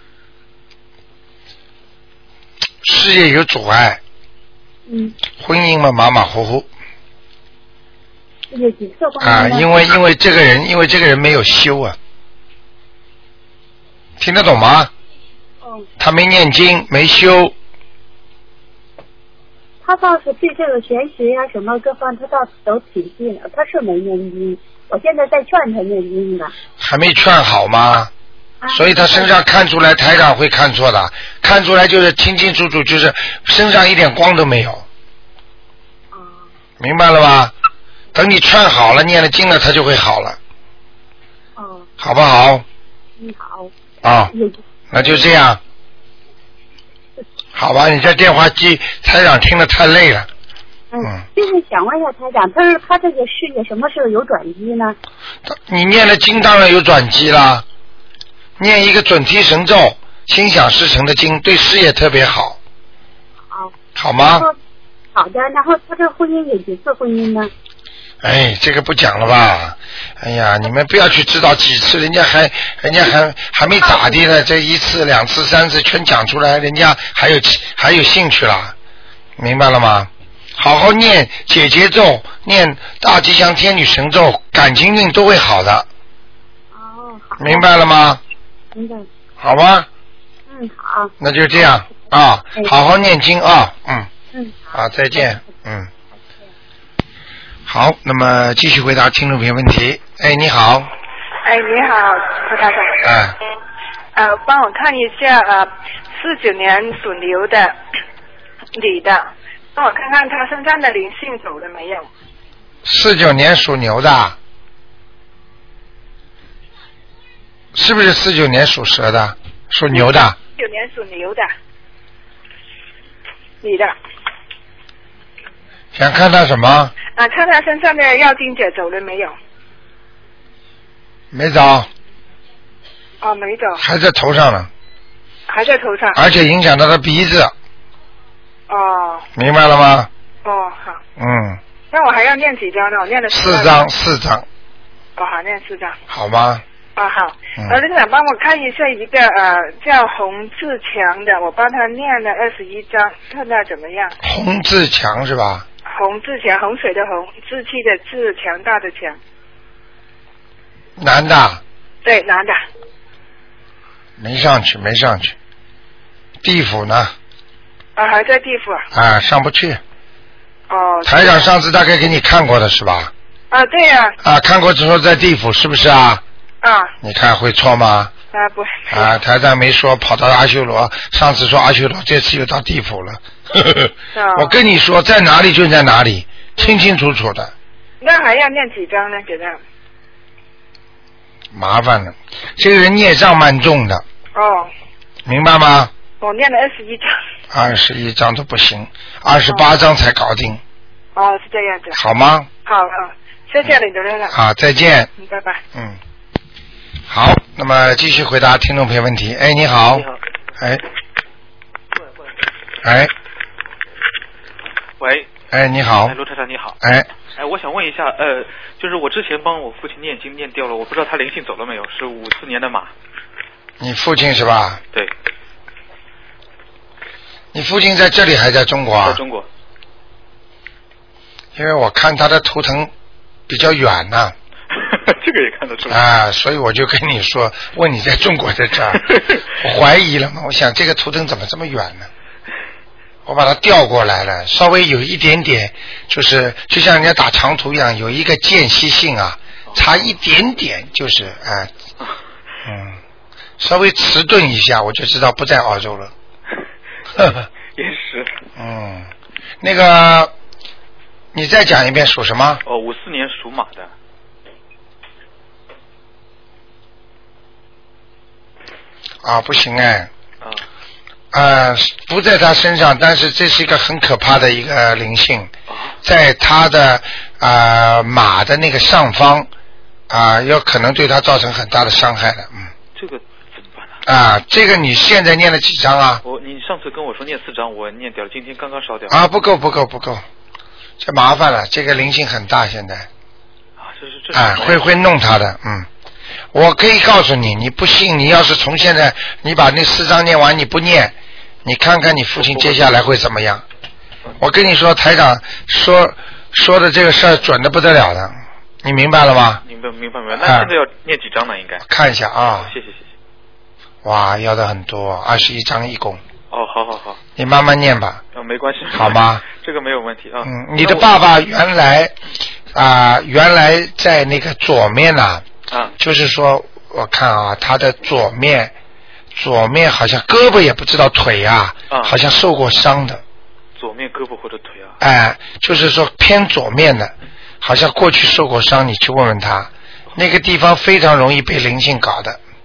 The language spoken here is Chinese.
事业有阻碍，嗯，婚姻嘛马马虎虎有几次婚啊，姻呢？因为因为这个人，因为这个人没有修啊，听得懂吗？嗯，他没念经，没修，他倒是对这个玄学呀、什么各方他倒是都挺信的，他是没念经。我现在在劝他念经呢。还没劝好吗？啊所以他身上看出来，台长会看错的，看出来就是清清楚楚，就是身上一点光都没有，啊，明白了吧？等你劝好了，念了经了，他就会好了，哦，好不好？你好，嗯啊，有那就这样，好吧？你这电话机台长听得太累了，嗯嗯，就是想问一下台长，他是他这个事业什么时候有转机呢？他你念了经当然有转机啦，念一个准提神咒，心想事成的经，对事业特别好，好，好然吗？后好的，然后他这婚姻有几次婚姻呢？哎，这个不讲了吧？哎呀，你们不要去知道几次，人家还人家还还没咋的呢，这一次、两次、三次全讲出来，人家还有还有兴趣啦，明白了吗？好好念解结咒，念大吉祥天女神咒，感情运都会好的，哦，好，明白了吗？明白，好吧，嗯，好，那就这样啊，好好念经啊，嗯，嗯，好，再见，嗯。好，那么继续回答听众朋友问题。哎，你好，哎，你好，胡台长。哎、呃，帮我看一下啊，四九年属牛的 女的，帮我看看她身上的灵性走了没有？四九年属牛的，是不是四九年属蛇的？属牛的，九年属牛的女的，想看他什么？啊，看她身上的药精者走了没有？没找，哦，没走，还在头上呢，还在头上。而且影响到他鼻子，哦明白了吗？哦，好，嗯，那我还要念几张呢？我念了四张。张，四张，哦，好，念四张。好吗？啊好，嗯呃，队长帮我看一下一个呃叫洪志强的，我帮他念了二十一章，看他怎么样。洪志强是吧？洪志强，洪水的洪，志气的志，强大的强。男的，对，男的。没上去，没上去。地府呢？啊，还在地府啊？啊，上不去。哦。台长上次大概给你看过的是吧？啊，对呀、啊，看过之后在地府是不是啊？啊，你看会错吗？啊 不。啊，台长没说跑到阿修罗，上次说阿修罗，这次又到地府了。啊我跟你说，在哪里就在哪里，清清楚楚的，那还要念几张呢？给他。麻烦了。这个人孽障蛮重的，哦，明白吗？我念了二十一章。二十一章都不行，二十八章才搞定，哦，是这样子。好吗？好啊，谢谢你的队长，啊，再见，嗯，拜拜。嗯。好，那么继续回答听众朋友问题。哎，你好，你好，哎，哎，喂，哎，你好哎，，卢台长你好，哎，哎，我想问一下，呃，就是我之前帮我父亲念经念掉了，我不知道他灵性走了没有，是五四年的马，你父亲是吧？对，你父亲在这里还在中国啊？在中国，因为我看他的图腾比较远呐、 这个也看得出啊，来，所以我就跟你说，问你在中国在 这儿，我怀疑了嘛，我想这个图腾怎么这么远呢？我把它调过来了，稍微有一点点，就是就像人家打长途一样，有一个间隙性啊，差一点点，就是哎、哦嗯，稍微迟钝一下，我就知道不在澳洲了。 也是，嗯，那个，你再讲一遍属什么？哦，五四年属马的，啊，不行哎，啊、呃，不在他身上，但是这是一个很可怕的一个灵性，啊，在他的呃马的那个上方啊、有可能对他造成很大的伤害的，嗯这个怎么办呢、啊，这个你现在念了几章啊？我你上次跟我说念四张，我念掉了，今天刚刚烧掉，啊，不够，不够，不够，这麻烦了，这个灵性很大，现在啊，这是这是啊，会会弄他的，嗯。我可以告诉你，你不信，你要是从现在你把那四章念完，你不念，你看看你父亲接下来会怎么样？嗯我跟你说，台长说说的这个事儿准的不得了的，你明白了吗？明白明白明啊白，那现在要念几张呢？应该，看一下啊，谢谢谢谢，哇，要的很多，二十一章一共，哦，好好好，你慢慢念吧，啊，没关系，好吗？ 这个没有问题啊，嗯，你的那我爸爸原来啊、原来在那个左面呐、啊就是说我看啊，他的左面，左面好像胳膊也不知道腿啊，啊好像受过伤的，左面胳膊或者腿啊，哎、就是说偏左面的，好像过去受过伤，你去问问他，那个地方非常容易被灵性搞的，